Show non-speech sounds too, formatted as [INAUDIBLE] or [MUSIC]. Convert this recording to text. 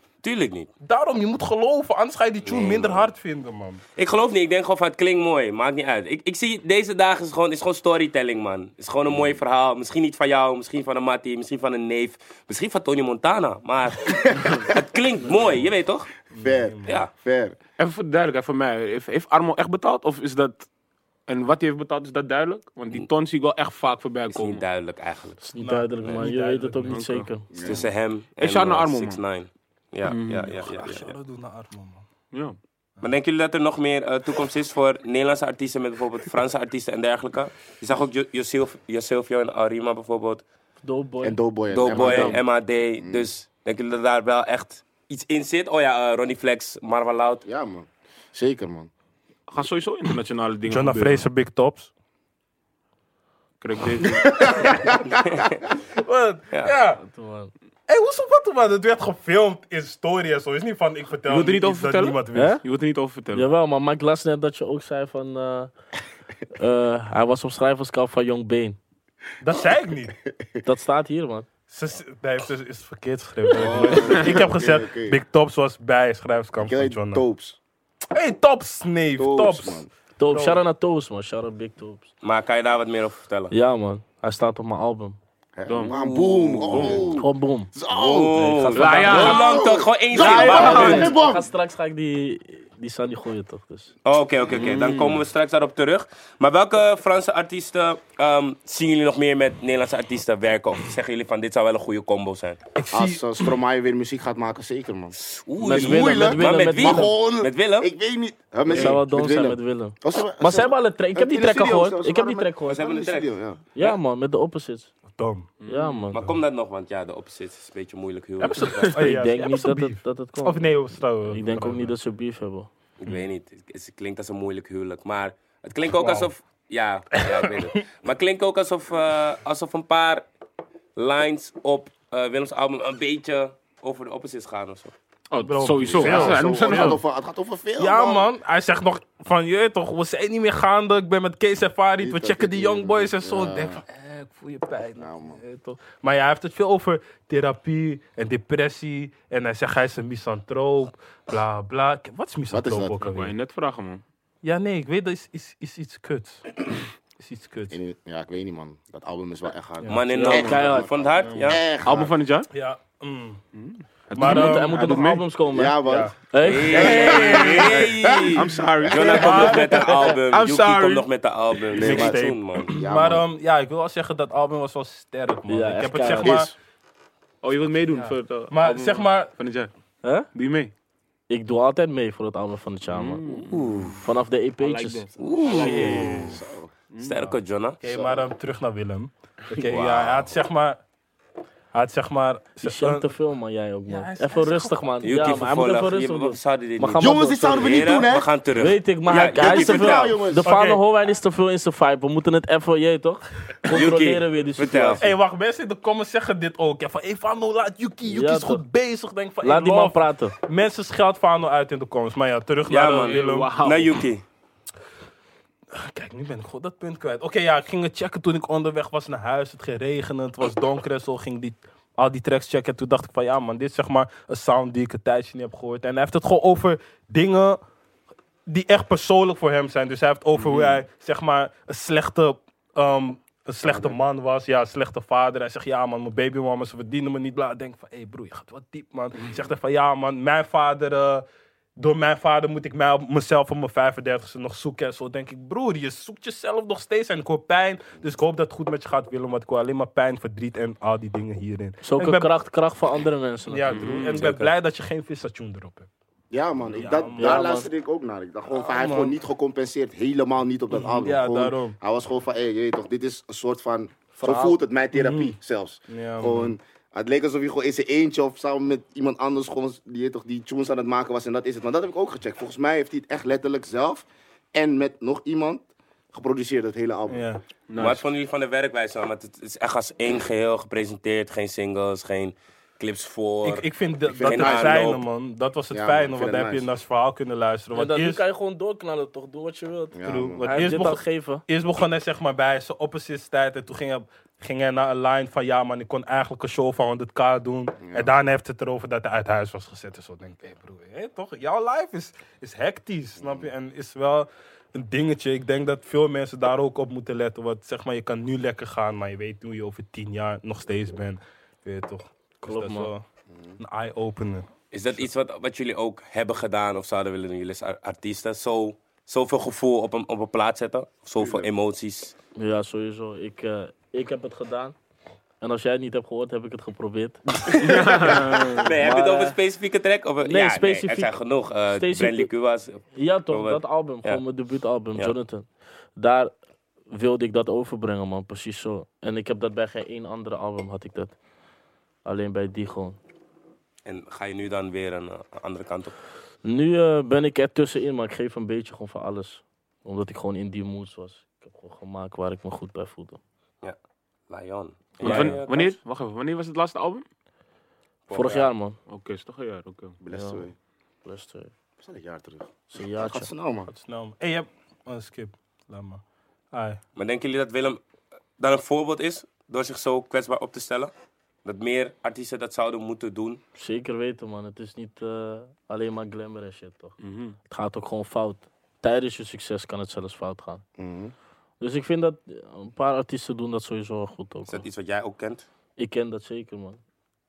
Tuurlijk niet. Daarom, je moet geloven, anders ga je die tune minder hard vinden, man. Ik geloof niet. Ik denk gewoon van het klinkt mooi. Maakt niet uit. Ik, ik zie deze dagen is gewoon, is gewoon storytelling, man. Is gewoon een Mm. mooi verhaal. Misschien niet van jou, misschien van een Mattie, misschien van een neef. Misschien van Tony Montana. [LAUGHS] Maar het klinkt mooi, je weet toch? Ver. Mm. Ja. Ver. Even voor de duidelijkheid voor mij. Heeft, heeft Armo echt betaald? Of is dat... En wat hij heeft betaald, is dat duidelijk? Want die ton zie ik wel echt vaak voorbij Is niet komen. duidelijk eigenlijk. is niet duidelijk, man. Je weet het ook niet zeker. Het is tussen hem en zou naar eh, Armo, man. Mm. 6ix9ine. Ja, ja, ja, ja, ja. Shout-out doen naar Armo, man. Ja. Maar denken jullie dat er nog meer eh, toekomst is voor Nederlandse artiesten met bijvoorbeeld Franse artiesten en dergelijke? Je zag ook Jo- Josilf- Josilvio en Arima bijvoorbeeld. Doughboy. En Doughboy. en Doughboy, Eminem. MAD. Dus denken jullie dat daar wel echt iets in zit? Oh ja, eh, Ronnie Flex, Marwa Loud. Ja, man. Zeker, man. Gaan sowieso internationale dingen Jonah gebeuren. Fraser, Big Tops. Krijg deze. Wat? Ja. Toen, man. Hé, hoezo wat man? Het werd gefilmd in story en zo. Het is niet van ik vertel Je wilt er niet iets over dat vertellen? niemand wist. Hè? Je moet er niet over vertellen. Jawel, maar Mike las net dat je ook zei van... eh, eh, hij was op schrijverskamp van Young Bane. Dat zei ik niet. Dat staat hier, man. Ze, nee, ze is verkeerd geschreven. ik heb gezegd, oké, oké. Big Tops was bij schrijverskamp Ik van heet eh, John. Toops. Hé, Tops, nee, Toops, Tops. man. Toop, shout out naar Toos, man. Shout out Big Toops. Maar kan je daar wat meer over vertellen? Ja, man. Hij staat op mijn album. Hè? Maar boom. Oh. Gewoon boom. Oh. Oh, Ja, ja. Heel lang toch? Gewoon één zin. Ja, Waarom? ja, Ik ja. Bam. ga straks ga ik die, die Sandy gooien, toch? Dus. Oh, Oké, oké, oké. Dan komen we straks daarop terug. Maar welke Franse artiesten ehm, zien jullie nog meer met Nederlandse artiesten werken? Of zeggen jullie van dit zou wel een goede combo zijn? Ik zie... Als eh, Stromae weer muziek gaat maken, zeker, man. Oeh, Met dit is Willem, moeilijk. met maar Willem, met met wie? Maar Willem. gewoon... Met Willem? Ik weet niet. Huh, met, Ik zou wel met dom zijn Willem. met Willem. Oh, hebben- Maar ze hebben al een track. Ik heb die in de track al studio, gehoord. ze- Ik ze heb die waren track gehoord. Ze hebben een met- track. in de studio, Ja, man. Met de opposites. Tom. Ja, man. Maar kom dat nog, want ja, de opposite is een beetje moeilijk huwelijk. Oh, ja, Ik hebben denk ze niet dat beef? het, dat het komt. Of nee, of zo. Ik denk ook niet dat ze beef hebben. Ik weet niet. Het- Het klinkt als een moeilijk huwelijk. Maar het klinkt ook alsof. Ja, ja, ik weet het. Maar het klinkt ook alsof, eh, alsof een paar lines op eh, Willems album een beetje over de opposites gaan of zo. Oh, sowieso. Ja, Ja, zo, hij noemt ze het, gaat wel. over, Oh, het gaat over veel, Ja, man. Hij zegt nog van, je weet toch, we zijn niet meer gaande. Ik ben met Kees en Farid. We dat checken ik die hier- young boys en zo. Ja. Ik denk van, eh, ik voel je pijn. Ja, man. Eh, toch. Maar ja, hij heeft het veel over therapie en depressie. En hij zegt, hij is een misantroop. Bla, bla. K- Wat is misantroop dat? ook Ik wou je alweer? net vragen, man. Ja, nee, ik weet, dat is, is, is iets kuts. is iets kuts. In- Ja, ik weet niet, man. Dat album is wel echt hard. Man in Ja, de keihard. Vond het hard? Ja. Echt hard. Album van het jaar? Ja, mm. ehm, Maar doet- eh, hij er moeten doet nog mee. albums komen. hè? Ja, man. Ja. Hey. Hey! I'm sorry. Jonah komt nog met een album. I'm Yuki sorry. komt nog met een album. Nee, maar Mixtape. toen, man. Ja, maar eh, man. ehm, ja, ik wil wel zeggen, dat album was wel sterk, man. Ja, ik echt heb het zeg keihard. maar... Is. Oh, je wilt meedoen voor het eh, Maar album zeg maar, van het jaar? Hè? Doe je mee? Ik doe altijd mee voor het album van het jaar, man. Vanaf de E EP'tjes. Sterke Jonah. Oké, maar ehm, terug naar Willem. Oké, ja, hij had zeg maar... Hij had zeg maar... Je zeg- shamt te veel, man. Jij ook, man. hij is- hij even is rustig, man. Yuki Ja, maar hij moet even vervolg. rustig Je- We doen. zouden dit Maar niet gaan doen. we Jongens, dit door. zouden we niet Heren, doen, we hè? gaan terug. Weet ik, maar Ja, hij, Yuki, hij is te vertel, veel. jongens. De Fano Oké. Hoewijn is te veel in zijn vibe. We moeten het even, jij toch? Controleren weer die Vertel. situatie. Hé, Eh, wacht, mensen in de comments zeggen dit ook. Ja, van, hé, Fano, laat Yuki, Yuki Ja, is toch. goed bezig. Denk van, Laat hey, die man love. praten. Mensen scheldt Fano uit in de comments. Maar ja, terug Ja, naar eh, man. Willem. Naar Yuki. Kijk, nu ben ik gewoon dat punt kwijt. Oké, ja, ik ging het checken toen ik onderweg was naar huis. Het ging regenen, het was donker en zo. Ging die, al die tracks checken. En toen dacht ik van, ja man, dit is zeg maar een sound die ik een tijdje niet heb gehoord. En hij heeft het gewoon over dingen die echt persoonlijk voor hem zijn. Dus hij heeft over hoe hij, zeg maar, een slechte... ehm, een slechte man was, ja, een slechte vader. Hij zegt, ja man, mijn babymama, ze verdienen me niet. Bla. Ik denk van, hé hey broer, je gaat wat diep man. Zegt hij van, ja man, mijn vader... eh, door mijn vader moet ik mij op mezelf op mijn 35e nog zoeken. En zo denk ik, broer, je zoekt jezelf nog steeds. En ik hoor pijn. Dus ik hoop dat het goed met je gaat, Willem. Want ik hoor alleen maar pijn, verdriet en al die dingen hierin. En Zulke ik ben, kracht, kracht voor andere mensen. Ja, broer, en ik ben blij dat je geen visstation erop hebt. Ja, man. Ik, dat, daar man. luisterde ik ook naar. Ik dacht gewoon van, hij heeft man. gewoon niet gecompenseerd. Helemaal niet op dat album. Ja, Gewoon, daarom. Hij was gewoon van, hé, je weet toch, dit is een soort van... Zo voelt het, mijn therapie zelfs. Ja, man. gewoon... Het leek alsof hij gewoon in zijn eentje of samen met iemand anders gewoon die, je toch, die tunes aan het maken was en dat is het. Maar dat heb ik ook gecheckt. Volgens mij heeft hij het echt letterlijk zelf en met nog iemand geproduceerd, het hele album. Ja. Maar Wat vonden jullie van de werkwijze? dan? Want het is echt als één geheel gepresenteerd. Geen singles, geen clips voor. Ik, ik vind, de- vind dat het het nice. fijne, man. Dat was het Ja, man, ik fijne, vind want het dan heb je nice. naar het verhaal kunnen luisteren. Maar Want dan nu eerst, kan je gewoon doorknallen, toch? Doe wat je wilt. Ja, True. man. Want Hij heeft eerst, dit al begon, gegeven. eerst begon hij zeg maar bij zijn oppositiestijd en toen ging hij, ging hij naar een line van ja man, ik kon eigenlijk een show van 100k doen. En daarna heeft het erover dat hij uit huis was gezet en zo. Dan denk ik, hé broer, hé, toch? Jouw life is, is hectisch, snap je? En is wel een dingetje. Ik denk dat veel mensen daar ook op moeten letten. Want zeg maar, je kan nu lekker gaan, maar je weet hoe je over tien jaar nog steeds bent. Weet je toch? Dus Klopt, dat is man. wel Mm. Een eye-opener. Is dat iets wat, wat jullie ook hebben gedaan of zouden willen doen? Jullie als ar- artiesten zo, zoveel gevoel op een, op een plaat zetten? Zoveel emoties? Ja, sowieso. Ik, eh, ik heb het gedaan. En als jij het niet hebt gehoord, heb ik het geprobeerd. Nee, heb je het Maar, over een eh, specifieke track? Of, een- nee, ja, Nee, specifiek- er zijn genoeg. eh specifiek- Brandley Cuba's. Ja, Oh, toch, wat- dat album, ja. gewoon mijn debuutalbum, Ja. Jonathan. Daar wilde ik dat overbrengen, man, precies zo. En ik heb dat bij geen één andere album, had ik dat. Alleen bij die gewoon. En ga je nu dan weer een eh, andere kant op? Nu eh, ben ik er tussenin, maar ik geef een beetje gewoon van alles. Omdat ik gewoon in die mood was. Ik heb gewoon gemaakt waar ik me goed bij voelde. Lion. En Want jij, eh, wan- Kans? Wanneer? Wacht even, wanneer was het laatste album? Vorig jaar. jaar, man. Oké, is toch een jaar, oké. Blessed Ja. way. Best, eh, Dat is al een jaar terug. is een Wat jaartje. gaat snel, man. Wat snel, man. Hé, je hebt... Oh, skip. Laat maar. Ai. Maar denken jullie dat Willem eh, dan een voorbeeld is door zich zo kwetsbaar op te stellen? Dat meer artiesten dat zouden moeten doen? Zeker weten, man. Het is niet eh, alleen maar glamour en shit, toch? Mhm. Het gaat ook gewoon fout. Tijdens je succes kan het zelfs fout gaan. Mhm. Dus ik vind dat eh, een paar artiesten doen dat sowieso wel goed ook. Is dat man. iets wat jij ook kent? Ik ken dat zeker, man.